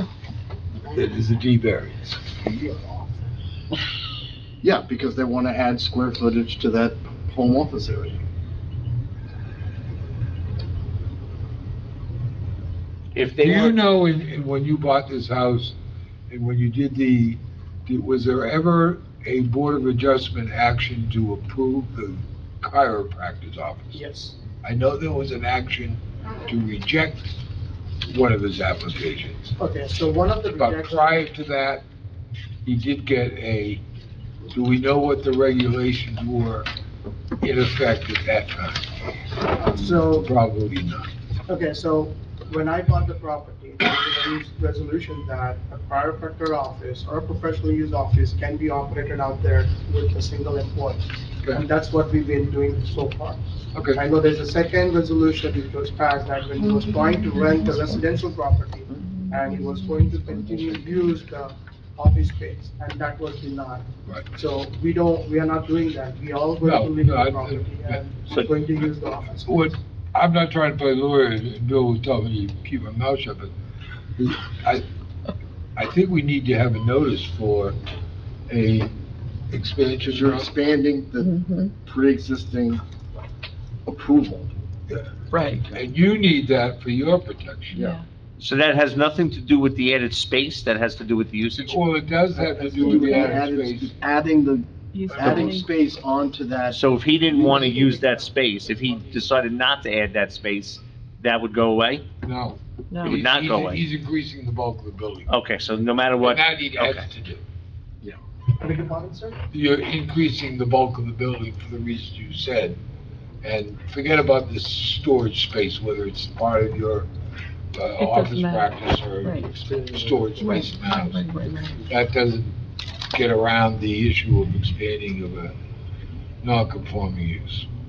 that is a D variance. yeah, because they want to add square footage to that home office area. if Do they you were, know, in, in- when you bought this house, and when you did the, did- was there ever a Board of Adjustment action to approve the chiropractor's office? Yes. I know there was an action to reject one of his applications, Okay, so one of the but rejections. prior to that, he did get a, do we know what the regulations were in effect at that time? So- Probably not. Okay, so when I bought the property, there was a resolution that a chiropractor office or a professional use office can be operated out there with a single employee. And Okay, that's what we've been doing so far. okay. I know there's a second resolution which was passed that when he was trying to rent a residential property and he was going to continue to use the office space, and that was denied. Right. So we don't, we are not doing that. We all going No, to leave no, I- the property and So- we're going to use the office. What, I'm not trying to play lawyer, and Bill will tell me to keep my mouth shut, but I, I think we need to have a notice for a Because expansion. you're expanding the pre-existing approval. Right. And you need that for your protection. Yeah. so that has nothing to do with the added space, that has to do with the usage? Well, it does have to do with the added space. Adding the, He's adding adding- space onto that So if he didn't want to use that space, if he decided not to add that space, that would go away? No. no. It would not go He's- away. He's increasing the bulk of the building. Okay, so no matter what, And that he okay. has to do. Beg your pardon, sir? You're increasing the bulk of the building for the reasons you said. And forget about this storage space, whether it's part of your uh, doesn't office matter. practice or Right. storage space Right, in the right, right, house. right. That doesn't get around the issue of expanding of a non-conforming use.